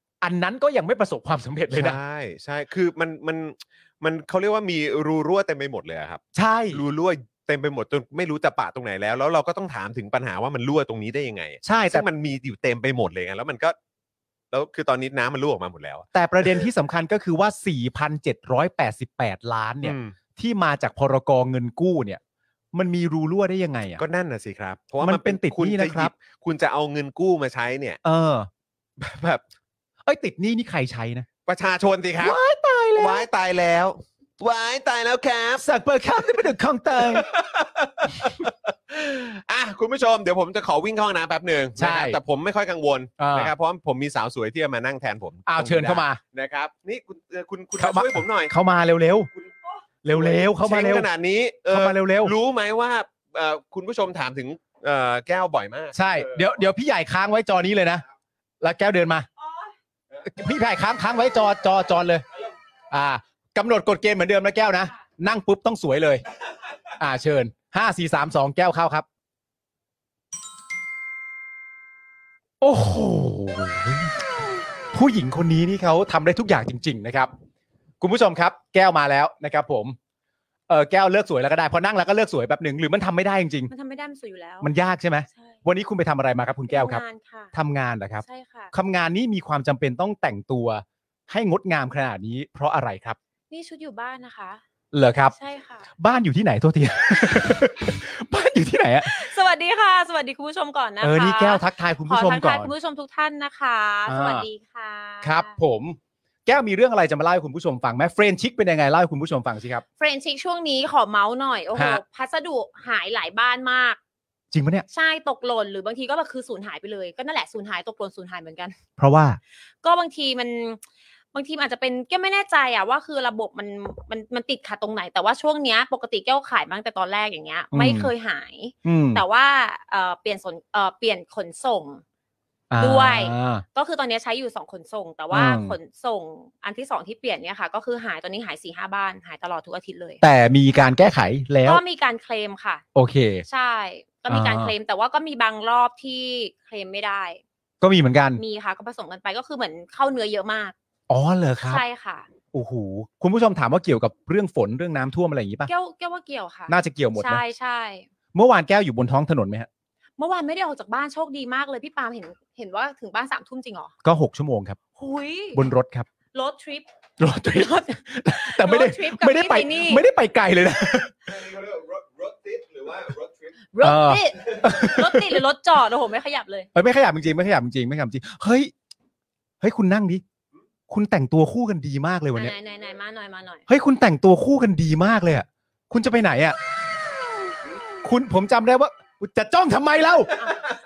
อันนั้นก็ยังไม่ประสบความสำเร็จเลยนะ ใช่ใช่คือมันมันมันเขาเรียกว่ามีรูรั่วเต็มไปหมดเลยอะครับ ใช่ รูรั่วเต็มไปหมดจนไม่รู้จะปะตรงไหนแล้ว แล้วเราก็ต้องถามถึงปัญหาว่ามันรั่วตรงนี้ได้ยังไง ใช่ ซึ่ แต่ งมันมีอยู่เต็มไปหมดเลยไงแล้วมันก็ แล้วคือตอนนี้น้ำมันรั่วออกมาหมดแล้วอะ แต่ประเด็นที่สำคัญก็คือว่า 4,788 ล้านเนี่ย อืม ที่มาจากพรกเงินกู้เนี่ย มันมีรูรั่วได้ยังไงอ่ะ ก็นั่นน่ะสิครับ เพราะว่า มั มัน เป็นติดหนี้นะครับ จหยิคุณจะเอาเงินกู้มาใช้เนี่ย เออ แบบ เอ้ยติดหนี้นี่ใครใช้นะ ประชาชนสิครับ ว้ายตายแล้ว ว้ายตายแล้วว้ายตายแล้วครับ สั่งเปิดครับนี่เป็นเด็กของเตย อ่ะคุณผู้ชมเดี๋ยวผมจะขอวิ่งเข้าห้องน้ำแป๊บหนึ่ง ใช่ นะครับแต่ผมไม่ค่อยกังวล อ่าน นะครับเพราะผมมีสาวสวยที่จะมานั่งแทนผม อ้าวเชิญเข้ามา นะครับ นี่คุณเอ่อคุณคุณ เข้ามา ช่วยผมหน่อย เข้ามาเร็วๆเร็วๆเข้ามาเร็ว ช็คขนาดนี้เอ เข้า อ มาเร็ว รู้ไหมว่าเอ่อคุณผู้ชมถามถึงเอ่อแก้วบ่อยมาก ๆ ใช่ เดี๋ยวเดี๋ยวพี่ใหญ่ค้างไว้จอนี้เลยนะ แล้วแก้วเดินมา พี่ใหญ่ค้างค้างไว้จอจอจอเลย อ่ากำหนดกฎเกณฑ์เหมือนเดิมนะแก้วนะ นั่งปุ๊บต้องสวยเลย อ่าเชิญห้าสี่สามสองแก้วเข้าครับ โอ้โห ผู้หญิงคนนี้นี่เขาทำได้ทุกอย่างจริง ๆ นะครับ คุณผู้ชมครับ แก้วมาแล้วนะครับ ผม เออแก้วเลิกสวยแล้วก็ได้พอนั่งแล้วก็เลิกสวยแบบหนึ่งหรือมันทำไม่ได้จริงๆ มันทำไม่ได้มันสวยอยู่แล้ว มันยากใช่ไหม ใช่ วันนี้คุณไปทำอะไรมาครับคุณแก้วครับ ทำงานค่ะ ทำงานเหรอครับ ใช่ค่ะ ทำงานนี้มีความจำเป็นต้องแต่งตัว ให้งดงามขนาดนี้ เพราะอะไรครับ นี่ชุดอยู่บ้านนะคะ เหรอครับ ใช่ค่ะ บ้านอยู่ที่ไหนโทษที บ้านอยู่ที่ไหนอะ สวัสดีค่ะ สวัสดีคุณผู้ชมก่อนนะคะ เออนี่แก้วทักทายคุณผู้ชม ขทั ก่อทาย น คุณผู้ชมทุกท่านนะคะ อ่า สวัสดีค่ะ ครับ ผม แก้วมีเรื่องอะไรจะมาเล่าให้คุณผู้ชมฟังไหมเฟรนชิกเป็นยังไงเล่าให้คุณผู้ชมฟังสิครับ เฟรนชิกช่วงนี้ขอเมาส์หน่อยโอ้โห ฮะ พัสดุหายหลายบ้านมาก จริงปะเนี่ย ใช่ตกหล่นหรือบางทีก็แบบคือสูญหายไปเลย ก็นั่นแหละสูญหายตกหล่นสูญหายเหมือนกัน เพราะว่า ก็บางทีมัน บางทีมันอาจจะเป็นแก้วไม่แน่ใจอะว่าคือระบบมันมันมันติดขัดตรงไหน แต่ว่าช่วงเนี้ยปกติแก้วขายมาตั้งแต่ตอนแรกอย่างเงี้ย อืม ไม่เคยหาย อืม แต่ว่าเอ่อเปลี่ยนสนเอ่อเปลี่ยนขนส่ง ด้วย อ่า ก็คือตอนนี้ใช้อยู่สองขนส่ง แต่ว่า อืม ขนส่งอันที่สองที่เปลี่ยนเนี่ยค่ะ ก็คือหายตอนนี้หายสี่ห้าบ้าน หายตลอดทุกอาทิตย์เลย แต่มีการแก้ไขแล้ว ก็มีการเคลมค่ะ โอเค ใช่ ก็มีการ อ่า เคลม แต่ว่าก็มีบางรอบที่เคลมไม่ได้ ก็มีเหมือนกัน มีค่ะก็ผสมกันไปก็คือเหมือนเข้าเนื้อเยอะมาก อ๋อเหรอครับ ใช่ค่ะ โอ้โหคุณผู้ชมถามว่าเกี่ยวกับเรื่องฝนเรื่องน้ำท่วมอะไรอย่างนี้ป่ะ แก้วแก้วว่าเกี่ยวค่ะ น่าจะเกี่ยวหมดนะ ใช่ใช่ เมื่อวานแก้วอยู่บนท้องถนนไหมฮะ เมื่อวานไม่ได้ออกจากบ้านโชคดีมากเลยพี่ปาล์มเห็นเห็นว่าถึงบ้านสามทุ่มจริงเหรอ ก็หกชั่วโมงครับ หุย บนรถครับ รถทริป รถทริปแต่ไม่ได้ road trip กับ ไม่ได้ไป พี่ไทนี่ ไม่ได้ไปไกลเลยนะ รถ เออ ติดรถติดหรือรถจอดโอ้โหไม่ขยับเลย เอ้ยไม่ขยับจริงๆไม่ขยับจริงๆไม่ขยับจริงเฮ้ยเฮ้ยคุณนั่งดิคุณแต่งตัวคู่กันดีมากเลยวันเนี้ย ไหนไหนไหนๆๆๆมาหน่อยมาหน่อย เฮ้ยคุณแต่งตัวคู่กันดีมากเลยอ่ะคุณจะไปไหนอ่ะคุณผมจำได้ว่าจะจ้องทำไมเรา